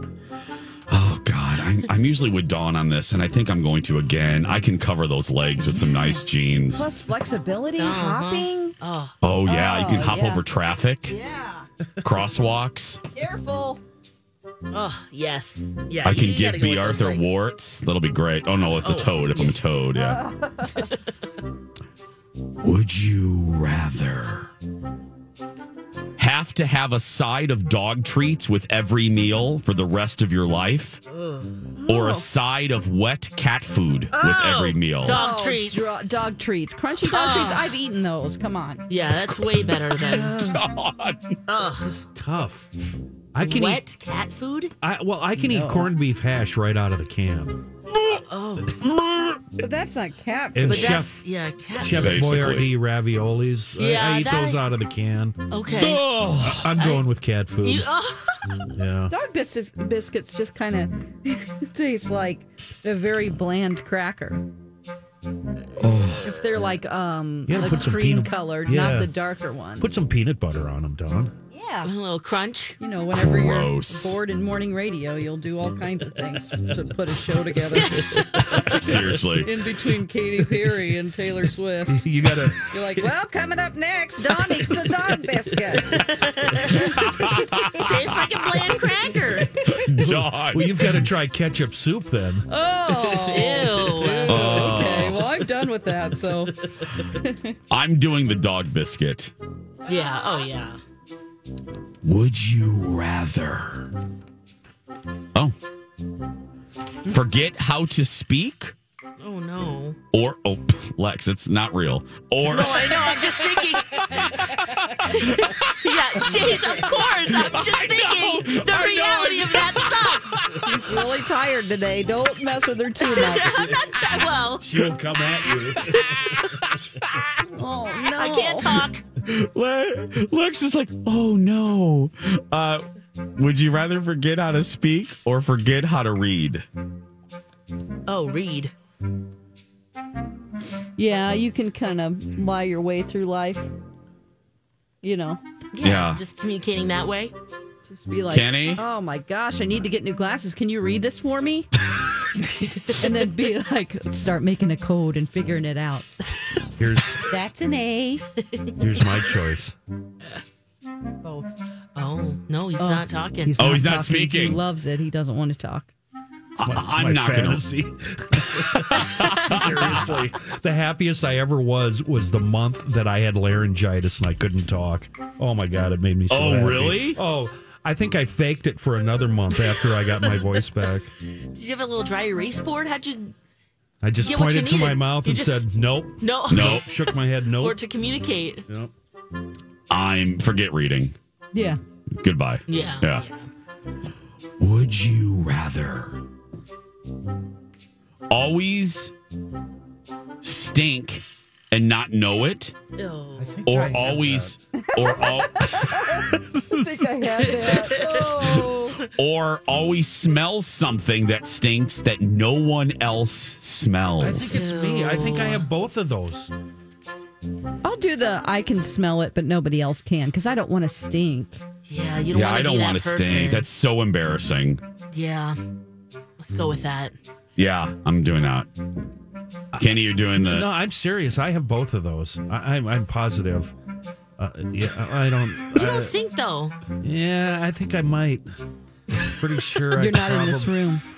Oh, God. I'm, I'm usually with Dawn on this, and I think I'm going to again. I can cover those legs with some nice jeans. Plus flexibility, Uh-huh. hopping. Oh, Oh, yeah. you can Oh, hop yeah. over traffic, Yeah. crosswalks. Careful. Oh, yes. Yeah. I you- can you give gotta go B. with those Arthur legs. warts. That'll be great. Oh, no, it's a toad if I'm a toad. Yeah. Would you rather have to have a side of dog treats with every meal for the rest of your life or a side of wet cat food with every meal? Oh, dro- dog treats. Crunchy dog treats. I've eaten those. Come on. Yeah, that's way better than. Ugh. Tough. I can wet eat. cat food. I, well, I can eat corned beef hash right out of the can. Oh, But that's not cat food. And but chef- that's yeah, cat. Chef Basically. Boyardee raviolis. I- I, Yeah, eat that- those out of the can. Okay. I- I'm going with cat food. You, oh, yeah. Dog biscuits, biscuits just kind of taste like a very bland cracker. If they're like um Yeah, like Oh. put some cream peanut- colored, yeah. not the darker one. Put some peanut butter on them, Don. Yeah. a little crunch. You know, whenever Gross. you're bored in morning radio, you'll do all kinds of things to put a show together. Seriously. In between Katy Perry and Taylor Swift. You gotta. You're like, well, coming up next, Don eats a dog biscuit. Tastes like a bland cracker. Don. Well, you've got to try ketchup soup then. Oh. Ew. Oh. Okay, well, I'm done with that. So, I'm doing the dog biscuit. Yeah. Oh yeah. Would you rather? Oh. Forget how to speak Oh no. or, oh, Lex, it's not real. Or. No, Oh, I know. I'm just thinking. yeah, jeez, of course. I'm just thinking. the reality of that sucks. she's really tired today. Don't mess with her too much. I'm not. T- well, She'll come at you. Oh, no. I can't talk. Le- Lex is like, oh no. Uh, would you rather forget how to speak or forget how to read? Oh, read. Yeah, you can kind of lie your way through life. You know, Yeah. Yeah. Just communicating that way. just be like, Kenny? oh my gosh, I need to get new glasses. Can you read this for me? and then be like, start making a code and figuring it out. Here's That's an A. here's my choice. Both. Oh no, he's Oh, not talking. Oh, he's not He speaking. loves it. He doesn't want to talk. It's my- it's I'm my not gonna- fantasy. Seriously, the happiest I ever was was the month that I had laryngitis and I couldn't talk. Oh my god, it made me. so Oh, happy. really? Oh, I think I faked it for another month after I got my voice back. Did you have a little dry erase board? How'd you? I just Get what you pointed to my needed. mouth You and just- said, "Nope, No. Nope. Shook my head, or nope. to communicate. Nope. I'm forget reading. Yeah. Goodbye. Yeah. Yeah. Would you rather always stink and not know it? Or always or all think I had that. Oh. or always smell something that stinks that no one else smells. I think it's me. I think I have both of those. I'll do the I can smell it, but nobody else can because I don't want to stink. Yeah, you don't yeah, want I to don't be want that to person. stink. That's so embarrassing. yeah. Let's go with that. Yeah, I'm doing that. Kenny, you're doing the. No, I'm serious. I have both of those. I, I'm, I'm positive. Uh, yeah, I I don't. You I- Uh, don't stink though. Yeah, I think I might. Pretty sure I You're not in this probab- room.